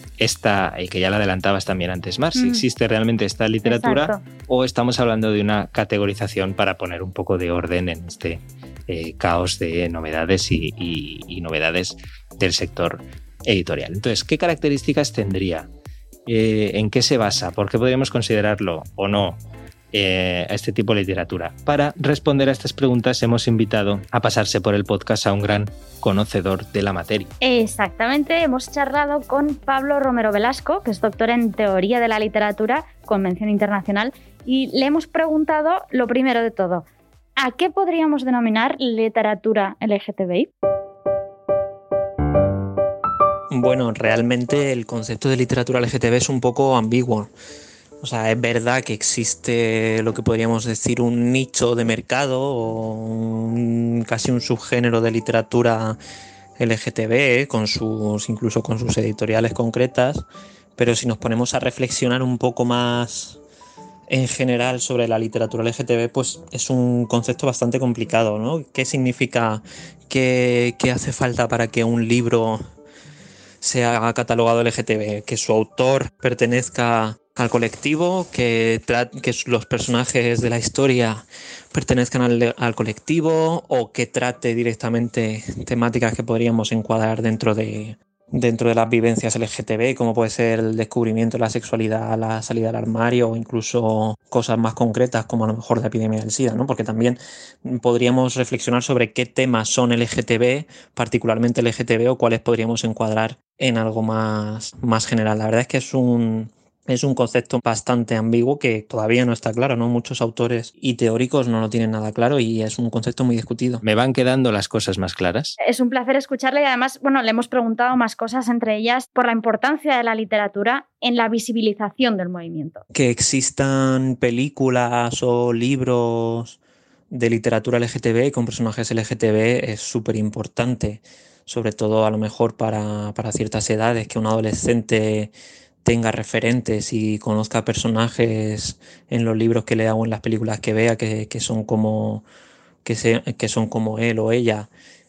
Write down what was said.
esta, y que ya la adelantabas también antes más, si mm. existe realmente esta literatura o estamos hablando de una categorización para poner un poco de orden en este eh, caos de novedades y, novedades del sector editorial. Entonces, ¿qué características tendría? Eh, ¿En qué se basa? ¿Por qué podríamos considerarlo o no eh, a este tipo de literatura. Para responder a estas preguntas hemos invitado a pasarse por el podcast a un gran conocedor de la materia. Exactamente, hemos charlado con Pablo Romero Velasco, que es doctor en Teoría de la Literatura, Convención Internacional, y le hemos preguntado lo primero de todo, ¿a qué podríamos denominar literatura LGTBI? Bueno, realmente el concepto de literatura LGTB es un poco ambiguo. O sea, es verdad que existe lo que podríamos decir un nicho de mercado o casi un subgénero de literatura LGTB, con sus, incluso con sus editoriales concretas, pero si nos ponemos a reflexionar un poco más en general sobre la literatura LGTB, pues es un concepto bastante complicado, ¿no? ¿Qué significa, qué, qué hace falta para que un libro sea catalogado LGTB? Que su autor pertenezca al colectivo, que, que los personajes de la historia pertenezcan al, colectivo o que trate directamente temáticas que podríamos encuadrar dentro de, dentro de las vivencias LGTB, como puede ser el descubrimiento de la sexualidad, la salida del armario o incluso cosas más concretas como a lo mejor la epidemia del SIDA, ¿no? Porque también podríamos reflexionar sobre qué temas son LGTB, particularmente LGTB, o cuáles podríamos encuadrar en algo más, más general. La verdad es que es un, es un concepto bastante ambiguo que todavía no está claro, ¿no? Muchos autores y teóricos no lo tienen nada claro y es un concepto muy discutido. Me van quedando las cosas más claras. Es un placer escucharle y además, bueno, le hemos preguntado más cosas, entre ellas por la importancia de la literatura en la visibilización del movimiento. Que existan películas o libros de literatura LGTB con personajes LGTB es súper importante, sobre todo a lo mejor para, para ciertas edades, que un adolescente tenga referentes y conozca personajes en los libros que lea o en las películas que vea que, son como que, que son como él o ella